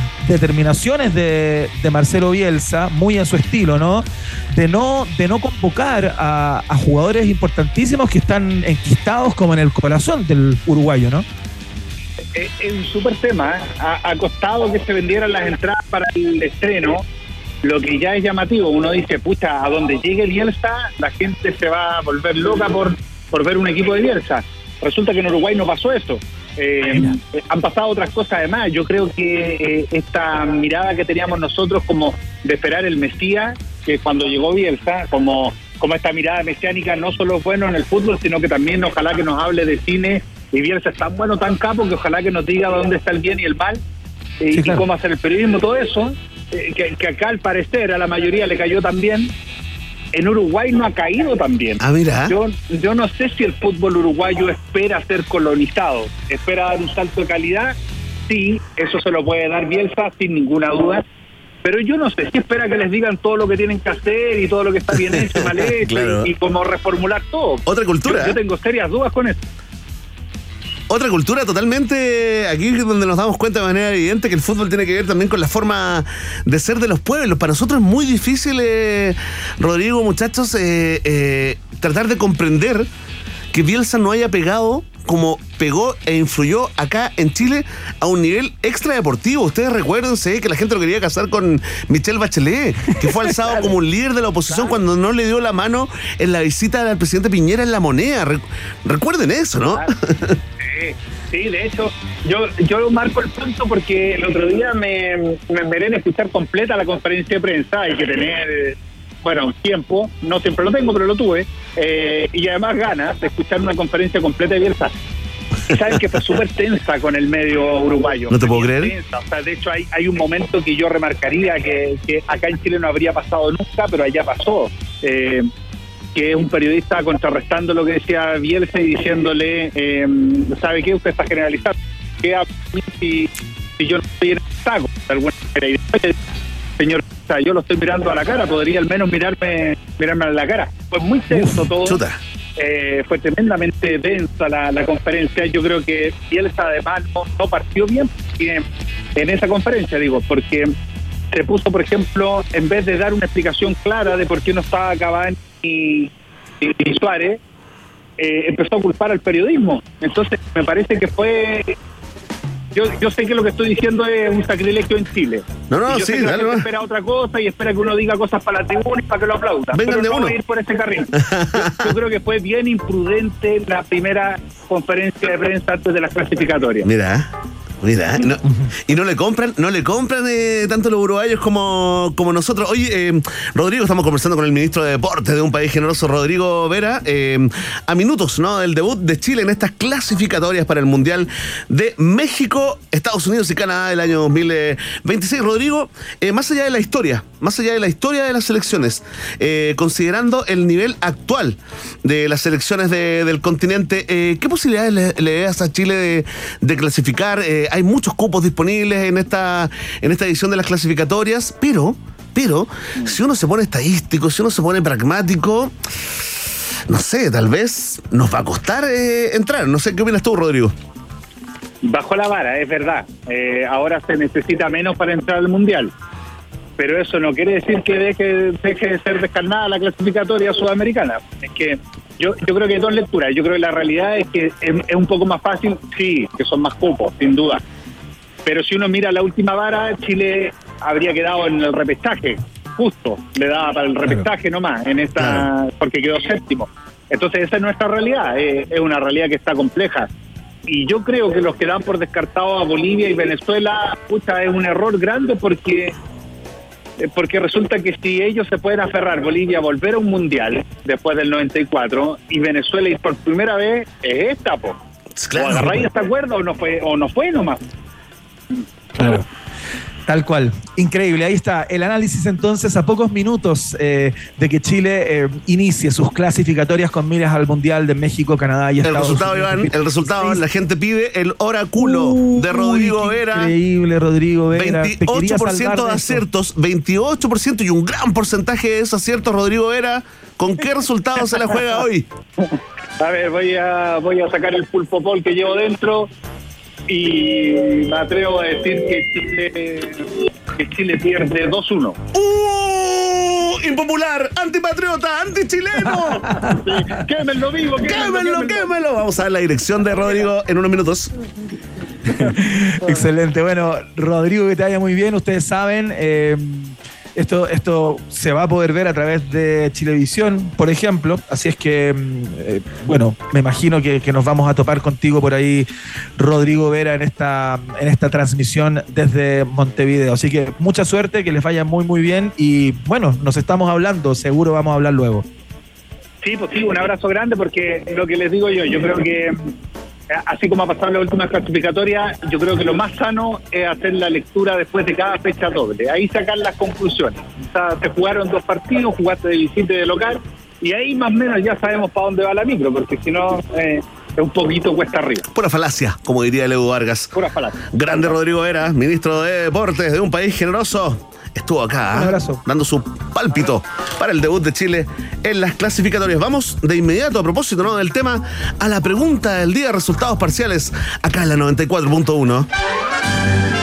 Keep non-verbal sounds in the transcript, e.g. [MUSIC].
determinaciones de, de Marcelo Bielsa, muy en su estilo, ¿no? De no, de no convocar a, a jugadores importantísimos que están enquistados como en el corazón del uruguayo, ¿no? Es, es un súper tema. ¿eh? Ha, ha costado que se vendieran las entradas para el estreno, lo que ya es llamativo. Uno dice, pucha, a donde llegue Bielsa, la gente se va a volver loca por, por ver un equipo de Bielsa. Resulta que en Uruguay no pasó eso. Eh, han pasado otras cosas además. Yo creo que eh, esta mirada que teníamos nosotros como de esperar el Mesías, que cuando llegó Bielsa, como como esta mirada mesiánica no solo es bueno en el fútbol, sino que también ojalá que nos hable de cine y Bielsa es tan bueno, tan capo, que ojalá que nos diga dónde está el bien y el mal eh, Sí, y cómo hacer el periodismo, todo eso, eh, que, que acá al parecer a la mayoría le cayó también. En Uruguay no ha caído también. Ah, mira. Yo, yo no sé si el fútbol uruguayo espera ser colonizado, espera dar un salto de calidad. Sí, eso se lo puede dar Bielsa sin ninguna duda. Pero yo no sé si espera que les digan todo lo que tienen que hacer y todo lo que está bien hecho, [LAUGHS] mal hecho Claro. y, y cómo reformular todo. Otra cultura. Yo, yo tengo serias dudas con eso. Otra cultura totalmente aquí donde nos damos cuenta de manera evidente que el fútbol tiene que ver también con la forma de ser de los pueblos. Para nosotros es muy difícil, eh, Rodrigo, muchachos, eh, eh, tratar de comprender que Bielsa no haya pegado como pegó e influyó acá en Chile a un nivel extra deportivo. Ustedes recuérdense que la gente lo quería casar con Michelle Bachelet, que fue alzado como un líder de la oposición cuando no le dio la mano en la visita al presidente Piñera en la moneda. Re- recuerden eso, ¿no? Sí, sí, de hecho, yo, yo marco el punto porque el otro día me, me en escuchar completa la conferencia de prensa. Hay que tener, eh, bueno, tiempo, no siempre lo tengo, pero lo tuve, eh, y además ganas de escuchar una conferencia completa de Bielsa. Y saben que fue súper tensa con el medio uruguayo. ¿No te puedo creer? tensa. O sea, de hecho, hay, hay un momento que yo remarcaría que, que acá en Chile no habría pasado nunca, pero allá pasó. Eh, que es un periodista contrarrestando lo que decía Bielsa y diciéndole, eh, ¿sabe qué? Usted está generalizando. ¿Qué si, si yo no estoy en el saco? De alguna manera. Y después, señor, o sea, yo lo estoy mirando a la cara, podría al menos mirarme mirarme a la cara. Fue muy tenso todo. Eh, fue tremendamente densa la, la conferencia. Yo creo que Bielsa además no, no partió bien porque- en esa conferencia, digo, porque se puso, por ejemplo, en vez de dar una explicación clara de por qué no estaba Cavani y, y- y Suárez, eh, empezó a culpar al periodismo. Entonces, me parece que fue... Yo, yo sé que lo que estoy diciendo es un sacrilegio en Chile. No, no, Y yo sí, sé que la dale, gente espera otra cosa y espera que uno diga cosas para la tribuna y para que lo aplaudan. Vengan Pero de no uno. voy a ir por ese carril. [LAUGHS] Yo, yo creo que fue bien imprudente la primera conferencia de prensa antes de las clasificatorias. Mira, mira, no- y no le compran, no le compran eh, tanto los uruguayos como, como nosotros. Oye, eh, Rodrigo, estamos conversando con el ministro de Deportes de un país generoso, Rodrigo Vera, eh, a minutos ¿no? del debut de Chile en estas clasificatorias para el Mundial de México, Estados Unidos y Canadá del año 2026. Rodrigo, eh, más allá de la historia, más allá de la historia de las selecciones, eh, considerando el nivel actual de las selecciones de- del continente, eh, ¿qué posibilidades le, le das a Chile de clasificar? Eh, hay muchos cupos disponibles en esta, en esta edición de las clasificatorias, pero, pero, si uno se pone estadístico, si uno se pone pragmático, no sé, tal vez nos va a costar eh, entrar. No sé, ¿qué opinas tú, Rodrigo? Bajó la vara, es verdad. Eh, ahora se necesita menos para entrar al Mundial. Pero eso no quiere decir que deje, deje de ser descarnada la clasificatoria sudamericana. Es que yo, yo creo que hay dos lecturas. Yo creo que la realidad es que es, es un poco más fácil, sí, que son más cupos, sin duda. Pero si uno mira la última vara, Chile habría quedado en el repechaje, justo. Le daba para el repechaje nomás, en esta, porque quedó séptimo. Entonces esa es nuestra realidad, eh, es una realidad que está compleja. Y yo creo que los que dan por descartado a Bolivia y Venezuela, pucha, es un error grande porque porque resulta que si ellos se pueden aferrar, Bolivia a volver a un mundial después del 94 y Venezuela ir por primera vez, es esta, po. Claro. O agarráis esta cuerda o no fue, o no fue nomás. Claro. Tal cual. Increíble. Ahí está el análisis entonces a pocos minutos eh, de que Chile eh, inicie sus clasificatorias con miras al Mundial de México, Canadá y El Estados resultado, Unidos. Iván, el resultado, la gente pide el oráculo de Rodrigo Vera. Increíble, Rodrigo Vera. Te quería 28% salvar de aciertos, 28% y un gran porcentaje de esos aciertos, Rodrigo Vera. ¿Con qué resultado se la juega hoy? [LAUGHS] A ver, voy a, voy a sacar el pulpo pol que llevo dentro y me atrevo a decir que Chile, que Chile pierde 2-1. ¡Uh! Impopular, antipatriota, antichileno. Sí, quémenlo vivo, Quémelo, quémelo. Vamos a ver la dirección de Rodrigo en unos minutos. Excelente. Bueno, Rodrigo, que te vaya muy bien. Ustedes saben, eh, esto, esto se va a poder ver a través de Chilevisión, por ejemplo. Así es que, mm, eh, bueno, me imagino que, que nos vamos a topar contigo por ahí, Rodrigo Vera, en esta, en esta transmisión desde Montevideo. Así que mucha suerte, que les vaya muy, muy bien. Y bueno, nos estamos hablando. Seguro vamos a hablar luego. Sí, pues sí, un abrazo grande porque lo que les digo yo, yo creo que así como ha pasado en las últimas clasificatorias, yo creo que lo más sano es hacer la lectura después de cada fecha doble, ahí sacar las conclusiones. O sea, se jugaron dos partidos, jugaste de visita y de local, y ahí más o menos ya sabemos para dónde va la micro, porque si no eh, es un poquito cuesta arriba. Pura falacia, como diría Leo Vargas. Pura falacia. Grande Rodrigo Vera, ministro de Deportes de un país generoso. Estuvo acá, Un ¿ah? abrazo. dando su pálpito para el debut de Chile en las clasificatorias. Vamos de inmediato, a propósito ¿no? del tema, a la pregunta del día, resultados parciales, acá en la 94.1.